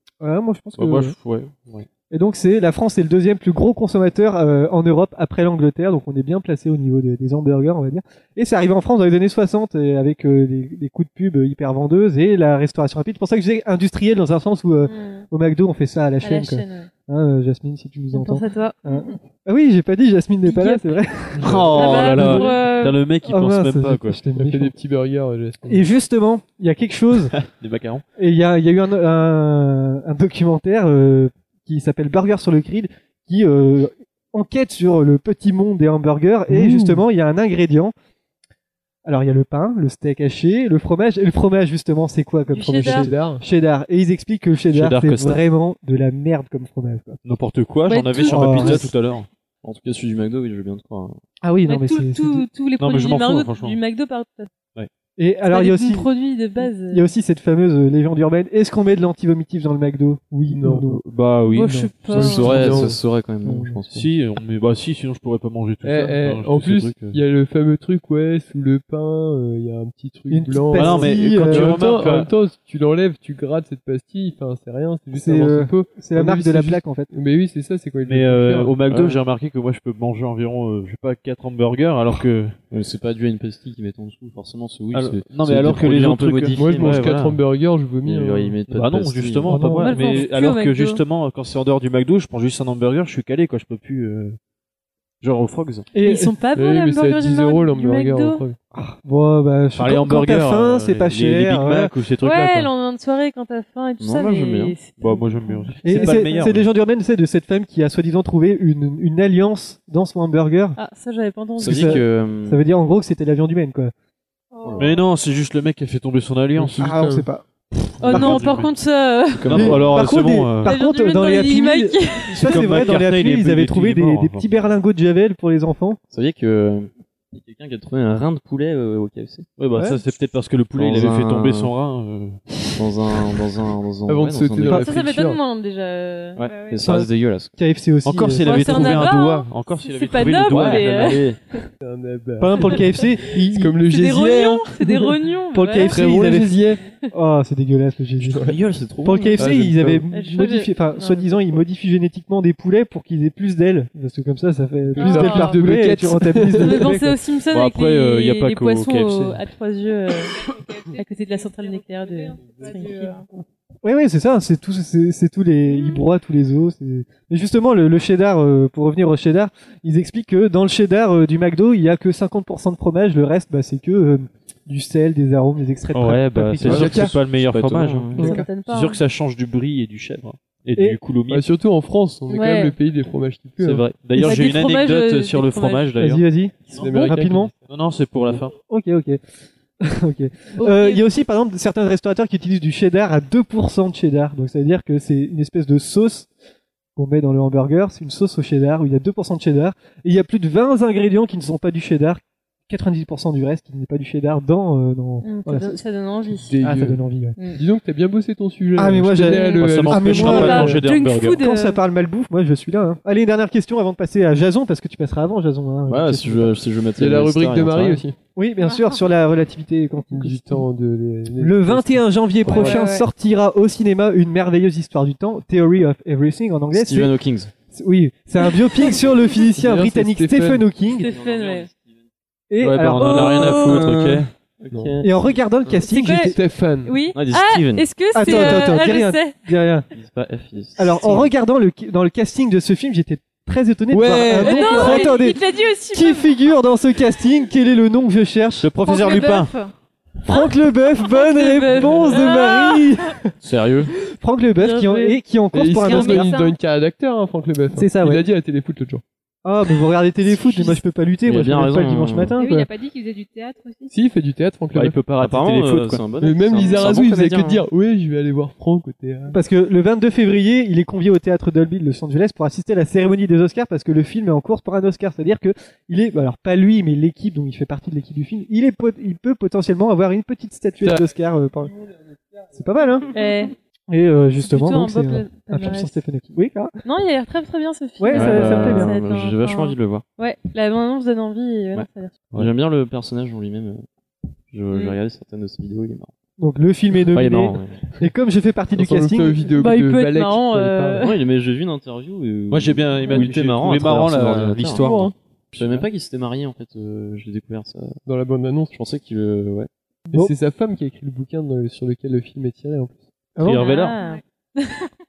Ouais, moi, je pense Bah, que- moi, je. Ouais. ouais. Et donc, c'est la France est le deuxième plus gros consommateur euh, en Europe après l'Angleterre. Donc, on est bien placé au niveau de- des hamburgers, on va dire. Et c'est arrivé en France dans les années 60 et avec euh, des, des coups de pub hyper vendeuses et la restauration rapide. C'est pour ça que je disais industriel dans un sens où euh, Mmh. au McDo, on fait ça à la À chaîne. la quoi. chaîne, ouais. Hein, euh, Jasmine, si tu nous On entends. pense à toi. Ah oui, j'ai pas dit, Jasmine n'est pas Big là, up. c'est vrai. Oh Ah bah, là pour, là. euh, Putain, le mec, il Oh pense mince, même pas, j'ai- quoi. je t'ai On a fait méchant. des petits burgers, euh, Jasmine. Et justement, il y a quelque chose, Des macarons. et il y a, il y a eu un, un- un documentaire euh, qui s'appelle Burger sur le grill, qui euh, enquête sur le petit monde des hamburgers, et Ouh. justement, il y a un ingrédient. Alors, il y a le pain, le steak haché, le fromage, et le fromage, justement, c'est quoi comme Du fromage cheddar. Cheddar. Cheddar. Et ils expliquent que le cheddar, Cheddar c'est Costa. vraiment de la merde comme fromage. quoi. N'importe quoi, Ouais, j'en avais tout- sur ma Oh, pizza ouais. tout à l'heure. En tout cas, celui du McDo, oui, je veux bien te croire. Ah oui, Ouais, non, mais tout- c'est... tout- tous les Non, mais produits je du, m'en fous, Margot- franchement. du Mcdo par c'est- Et alors, il y a aussi... produit de base. Il y a aussi cette fameuse euh, légende urbaine. Est-ce qu'on met de l'antivomitif dans le McDo Oui, non. non. Bah oui. Moi, je sais pas. Ça se saurait, Non. ça se saurait quand même, non, je pense. Si, on met- bah si, sinon je pourrais pas manger tout Eh, ça. eh, Enfin, en tous ces plus, trucs, euh. il y a le fameux truc, ouais, sous le pain, euh, il y a un petit truc Une petite blanc. pastille, Ah non, mais quand Et tu en, même remarques, temps, en euh, même temps, si tu l'enlèves, tu grattes cette pastille, enfin, c'est rien, c'est juste un C'est, morceau euh, de peau. C'est la Ah, marque mais de la c'est plaque en fait. Mais oui, c'est ça, c'est quoi Mais euh, au McDo, Ouais. j'ai remarqué que moi je peux manger environ, euh, je sais pas, 4 hamburgers, alors que. Ouais, C'est pas dû à une pastille qu'ils mettent en dessous, forcément, c'est oui. Alors- c'est- non, mais c'est des alors que les produits gens un peu trucs- modifiés, Moi, je mange ouais, 4 voilà. hamburgers, je vomis. Ils- euh, ils mettent pas Bah de non, pastille. justement, Ah pas non. moi. Moi, je mange Mais plus alors au que McDo. justement, quand c'est en dehors du McDo, je prends juste un hamburger, je suis calé, quoi, je peux plus. euh, Genre aux frogs. Et Ils sont pas bons, Eh oui, les mais c'est à hamburgers du 10 euros Mar- du l'hamburger. hein, McDo. en premier. bon, bah, je Enfin, les quand- quand hamburgers. t'as faim, euh, c'est pas les- cher. hein. Les Big voilà. Mac ou ces Ouais, trucs-là. quoi. lendemain de soirée quand t'as faim et tout Non, ça. moi, j'aime mais bien. c'est- Bah, moi j'aime bien aussi. Et C'est pas le meilleur. hein. c'est mais- légende urbaine, c'est de cette femme qui a soi-disant trouvé une, une alliance dans son hamburger. Ah, ça j'avais pas entendu. Ça dit Ça- que. euh, Ça veut dire en gros que c'était la viande humaine quoi. Mais non, c'est juste le mec qui a fait tomber son alliance. Ah, on sait pas. Oh non, par contre, ça. euh, Non, Mais- alors par euh, c'est contre, des- bon. euh, Par la viande contre, humaine dans les Lady Happy Meal- Mac. Ça comme c'est vrai, dans les McCartney, Happy il est Meal, ils plus- hein. il avaient est trouvé des, mort, des enfin. petits berlingots de javel pour les enfants. Ça veut dire que. euh, il y a quelqu'un qui a trouvé un rein de poulet euh, au KFC. Ouais, bah Ouais. ça c'est peut-être parce que le poulet il Dans avait fait un- tomber son rein. euh. Dans un. Dans un. Dans un. Avant dans de sauter un- dans la Ça, ça friture. m'étonne moins déjà. Ouais, ouais. mais ça reste dégueulasse. KFC aussi. Encore euh, s'il Ouais, avait c'est un trouvé un abat, doigt. hein. Encore s'il C'est avait pas trouvé le noble, doigt. mais, il en euh, avait- C'est un abat. Pain pour le KFC. ils- C'est comme le C'est des gésier. rognons, c'est des rognons. hein. Pour le voilà. KFC, ils avaient Oh, c'est dégueulasse le GG. La gueule, c'est trop. Pour le KFC, Ah, j'aime ils pas. avaient je modifié, crois enfin, que- non, soi-disant, ils modifient génétiquement des poulets pour qu'ils aient plus d'ailes. Parce que comme ça, ça fait plus Ah. d'ailes par Plus de poulet et croquettes. tu rentabilises Ça le me fait poulet, penser quoi. aux Simpsons Bon, avec après, euh, les, y a pas les qu'au poissons KFC. au- à trois yeux euh, à côté de la centrale nucléaire de Spring Hill. Ouais, ouais, c'est ça, c'est tout, c'est c'est tous les, ils broient tous les os. c'est- Mais justement, le, le cheddar, euh, pour revenir au cheddar, ils expliquent que dans le cheddar euh, du McDo, il y a que 50% de fromage, le reste, bah, c'est que euh, du sel, des arômes, des extraits de Ouais, bah paprika. c'est sûr que c'est pas le meilleur Pas fromage. étonnant, hein. Ça Ouais. m'étonne pas, C'est sûr hein. que ça change du brie et du chèvre. Et, Et- du coulomier. Bah, Surtout en France, on est quand Ouais. même le pays des fromages qui puent. c'est hein. vrai. D'ailleurs, Bah, j'ai des une fromages, anecdote euh, sur des le fromages. fromage d'ailleurs. Vas-y, vas-y. C'est les Américains qui Rapidement. disent Non, non, c'est pour la fin. Ok, ok. ok. Euh, Il y a aussi, par exemple, certains restaurateurs qui utilisent du cheddar à 2% de cheddar. Donc, ça veut dire que c'est une espèce de sauce qu'on met dans le hamburger. C'est une sauce au cheddar où il y a 2% de cheddar. Et il y a plus de 20 ingrédients qui ne sont pas du cheddar. 90% du reste qui n'est pas du cheddar dans, euh, dans, Hum, dans la ça donne- sauce. Ça donne envie. ça. Ah, ça Dégueu. donne envie, ouais. ça. Dis donc, t'as bien bossé ton sujet. Ah, mais moi, Je tenais j'ai- à le- Ah, Moi, Oh, ça à le- m'empêchera moi, pas de bah, manger des junk hamburgers. food. Quand euh, ça parle malbouffe, moi, je suis là. hein. Allez, une dernière question avant de passer à Jason, parce que tu passeras avant, Jason. hein. Ouais, si je, si je Il mettais. y a la les rubrique stars, de il y a Marie un aussi. Oui, bien sûr, sur la relativité quantique. Du temps de. Le 21 janvier Ouais, prochain ouais, ouais. sortira au cinéma une merveilleuse histoire du temps, Theory of Everything en anglais. Stephen Hawking. C'est- C'est- Oui, c'est un biopic sur le physicien D'ailleurs, c'est britannique Stephen. Stephen Hawking. Stéphane, ouais. Et, Ouais, bah, alors- on en a rien à oh. foutre, ok. Non. Ok. et en regardant le casting, C'est quoi j'étais- Stéphane. Oui. Ah, des ah, Steven. est-ce que c'est. Attends, euh, attends, attends, ah, dis rien. je sais. dis rien. Il dit pas F, il dit Alors, en regardant le, dans le casting de ce film, j'étais très étonné Ouais. de voir un Mais nom non, qu'on- mais Attendez, il te l'a dit aussi. qui même. figure dans ce casting Quel est le nom que je cherche Le professeur Franck Lupin. Leboeuf. Franck Leboeuf, bonne Ah, Leboeuf. réponse de Ah. Marie Sérieux Franck Leboeuf Bien qui en, joué. et qui en Et course il pour un se lance Oscar. dans une- dans une carrière d'acteur, hein, Franck Leboeuf. C'est ça, Il ouais. a dit à la téléfoot l'autre jour. Ah, mais vous regardez téléfoot, mais moi je peux pas lutter, Il moi a je bien peux pas le raison, dimanche hein. Ah, matin. Et oui, quoi. il a pas dit qu'il faisait du théâtre aussi. Si, il fait du théâtre, Franck Bah, il Leboeuf. peut pas rater Apparemment, les euh, foot, c'est quoi. un bon Mais acteur, même c'est un- Lisa c'est un Razou, bon il faisait que comédien, hein. dire Oui, je vais aller voir Franck au théâtre. Parce que le 22 février, il est convié au théâtre Dolby de Los Angeles pour assister à la cérémonie des Oscars parce que le film est en course pour un Oscar. C'est-à-dire que il est, alors pas lui, mais l'équipe dont il fait partie de l'équipe du film, il est, pot- il peut potentiellement avoir une petite statuette Ça- d'Oscar. euh, par- C'est pas mal, hein Eh, Et euh, justement, plutôt donc, c'est un un, Bob un film Lazarus. sur Stephen Hawking. Oui, Clara Non, il a l'air très très bien ce film. Euh, Ouais, hein. ça- Ouais, ça me plaît bah, bien. Ça va être J'ai un- vachement envie de le voir. Ouais, la bande-annonce donne envie. et ouais, non, Ouais. ça a l'air- J'aime bien le personnage en lui-même. euh, je- Mm. J'ai regardé certaines de ses vidéos, il est marrant. Donc le film est Enfin, il nominé. est marrant. ouais. Et comme je fais partie du casting, vidéo Bah, il de peut être Valek, marrant, qui parlait euh, pas. Ouais, il- mais j'ai vu une interview. euh, Moi, j'ai bien où il imaginé. était marrant. à trouvé marrant travers son la- ordinateur. l'histoire. hein. Je savais même pas qu'il s'était marié en fait. euh, J'ai découvert ça. dans la bande annonce. Je pensais qu'il. euh, Ouais. Et Bon. c'est sa femme qui a écrit le bouquin dans le- sur lequel le film est tiré en plus. Ah bon Et Hervé Lard. Ah.